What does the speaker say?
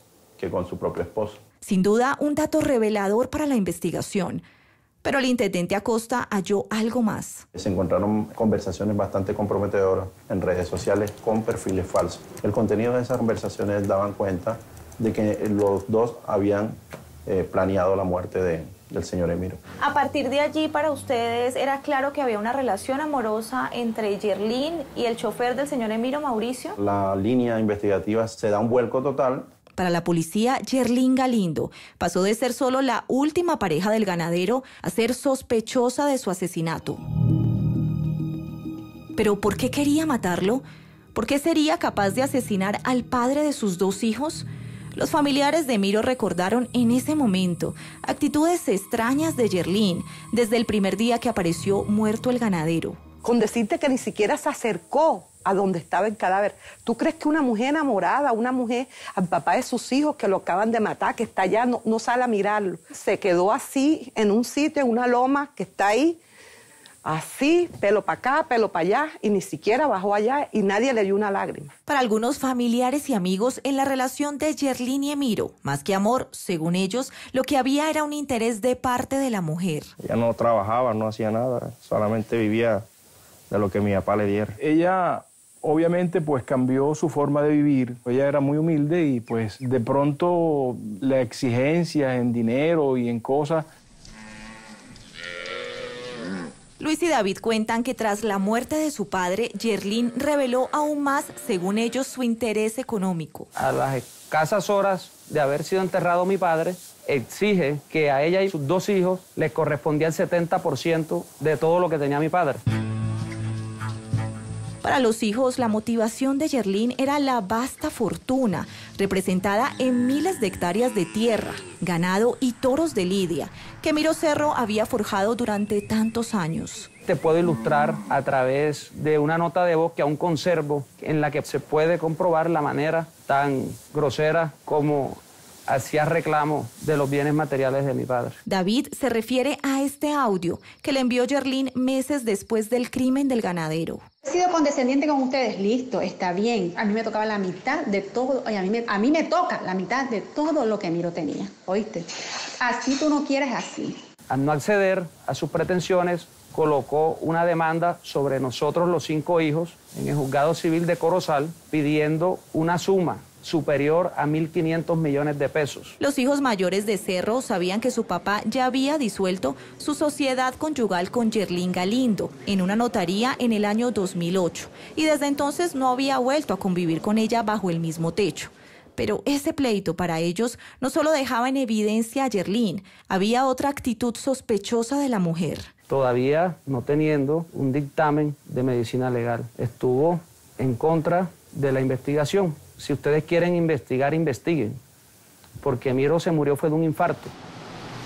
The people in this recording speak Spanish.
que con su propio esposo. Sin duda, un dato revelador para la investigación. Pero el intendente Acosta halló algo más. Se encontraron conversaciones bastante comprometedoras en redes sociales con perfiles falsos. El contenido de esas conversaciones daban cuenta de que los dos habían eh, planeado la muerte de, del señor Emiro. A partir de allí, para ustedes, ¿era claro que había una relación amorosa entre Yerlín y el chofer del señor Emiro, Mauricio? La línea investigativa se da un vuelco total para la policía, Yerlín Galindo pasó de ser solo la última pareja del ganadero a ser sospechosa de su asesinato. ¿Pero por qué quería matarlo? ¿Por qué sería capaz de asesinar al padre de sus dos hijos? Los familiares de Miro recordaron en ese momento actitudes extrañas de Yerlín desde el primer día que apareció muerto el ganadero. Con decirte que ni siquiera se acercó a donde estaba el cadáver. ¿Tú crees que una mujer enamorada, una mujer, al papá de sus hijos que lo acaban de matar, que está allá, no, no sale a mirarlo? Se quedó así, en un sitio, en una loma que está ahí, así, pelo para acá, pelo para allá, y ni siquiera bajó allá y nadie le dio una lágrima. Para algunos familiares y amigos, en la relación de Yerlín y Emiro, más que amor, según ellos, lo que había era un interés de parte de la mujer. Ella no trabajaba, no hacía nada, solamente vivía de lo que mi papá le diera. Ella obviamente pues cambió su forma de vivir. Ella era muy humilde y pues de pronto la exigencia en dinero y en cosas Luis y David cuentan que tras la muerte de su padre, Yerlin reveló aún más, según ellos, su interés económico. A las escasas horas de haber sido enterrado mi padre, exige que a ella y sus dos hijos les correspondía el 70% de todo lo que tenía mi padre. Para los hijos, la motivación de Yerlin era la vasta fortuna, representada en miles de hectáreas de tierra, ganado y toros de lidia, que Miro Cerro había forjado durante tantos años. Te puedo ilustrar a través de una nota de voz que aún conservo, en la que se puede comprobar la manera tan grosera como hacía reclamo de los bienes materiales de mi padre. David se refiere a este audio que le envió Yerlin meses después del crimen del ganadero. He sido condescendiente con ustedes, listo, está bien. A mí me tocaba la mitad de todo, a mí, me, a mí me toca la mitad de todo lo que Miro tenía, ¿oíste? Así tú no quieres así. Al no acceder a sus pretensiones, colocó una demanda sobre nosotros los cinco hijos en el juzgado civil de Corozal pidiendo una suma superior a 1.500 millones de pesos. Los hijos mayores de Cerro sabían que su papá ya había disuelto su sociedad conyugal con Yerlín Galindo en una notaría en el año 2008 y desde entonces no había vuelto a convivir con ella bajo el mismo techo. Pero ese pleito para ellos no solo dejaba en evidencia a Yerlín, había otra actitud sospechosa de la mujer. Todavía no teniendo un dictamen de medicina legal, estuvo en contra de la investigación si ustedes quieren investigar, investiguen. Porque Miro se murió fue de un infarto.